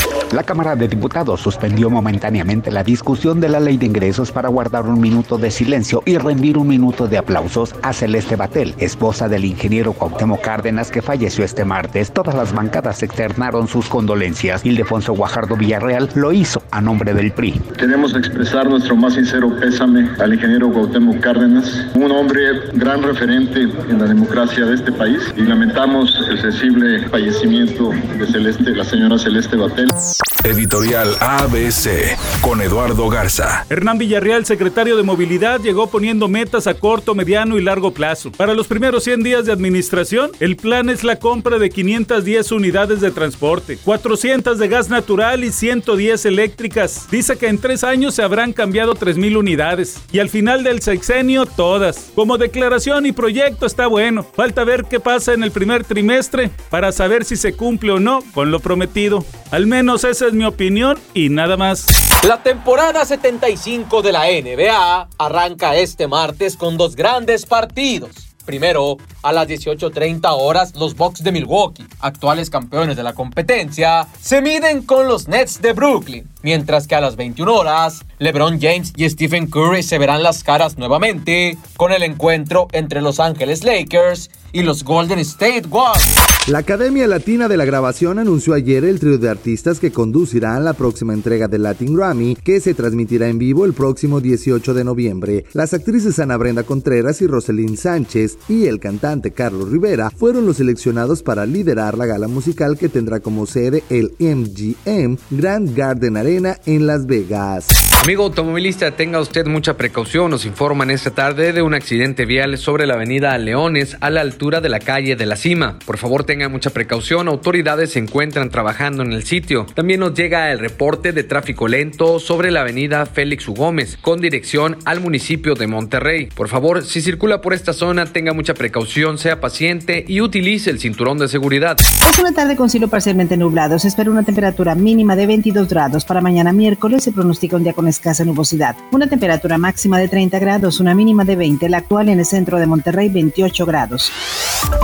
La Cámara de Diputados suspendió momentáneamente la discusión de la ley de ingresos para guardar un minuto de silencio y rendir un minuto de aplausos a Celeste Batel, esposa del ingeniero Cuauhtémoc Cárdenas que falleció este martes. Todas las bancadas externaron sus condolencias. Ildefonso Guajardo Villarreal lo hizo a nombre del PRI. Queremos expresar nuestro más sincero pésame al ingeniero Cuauhtémoc Cárdenas, un hombre gran referente en la democracia de este país y lamentamos el sensible fallecimiento de Celeste, la señora Celeste Batel. Editorial ABC con Eduardo Garza. Hernán Villarreal, secretario de Movilidad, llegó poniendo metas a corto, mediano y largo plazo. Para los primeros 100 días de administración, el plan es la compra de 510 unidades de transporte, 400 de gas natural y 110 eléctricas. Dice que en tres años se habrán cambiado 3.000 unidades y al final del sexenio todas. Como declaración y proyecto está bueno. Falta ver qué pasa en el primer trimestre para saber si se cumple o no con lo prometido. Al menos esa es mi opinión y nada más. La temporada 75 de la NBA arranca este martes con dos grandes partidos. Primero, a las 18.30 horas, los Bucks de Milwaukee, actuales campeones de la competencia, se miden con los Nets de Brooklyn. Mientras que a las 21 horas, LeBron James y Stephen Curry se verán las caras nuevamente con el encuentro entre Los Ángeles Lakers y los Golden State Warriors. La Academia Latina de la Grabación anunció ayer el trío de artistas que conducirán la próxima entrega del Latin Grammy, que se transmitirá en vivo el próximo 18 de noviembre. Las actrices Ana Brenda Contreras y Roselyn Sánchez y el cantante Carlos Rivera fueron los seleccionados para liderar la gala musical que tendrá como sede el MGM Grand Garden Arena en Las Vegas. Amigo automovilista, tenga usted mucha precaución. Nos informan esta tarde de un accidente vial sobre la avenida Leones a la altura de la calle de la Cima. Por favor, tenga mucha precaución. Autoridades se encuentran trabajando en el sitio. También nos llega el reporte de tráfico lento sobre la avenida Félix U. Gómez con dirección al municipio de Monterrey. Por favor, si circula por esta zona, tenga mucha precaución, sea paciente y utilice el cinturón de seguridad. Es una tarde con cielo parcialmente nublado. Se espera una temperatura mínima de 22 grados. Para mañana miércoles se pronostica un día con escasa nubosidad. Una temperatura máxima de 30 grados, una mínima de 20. La actual en el centro de Monterrey, 28 grados.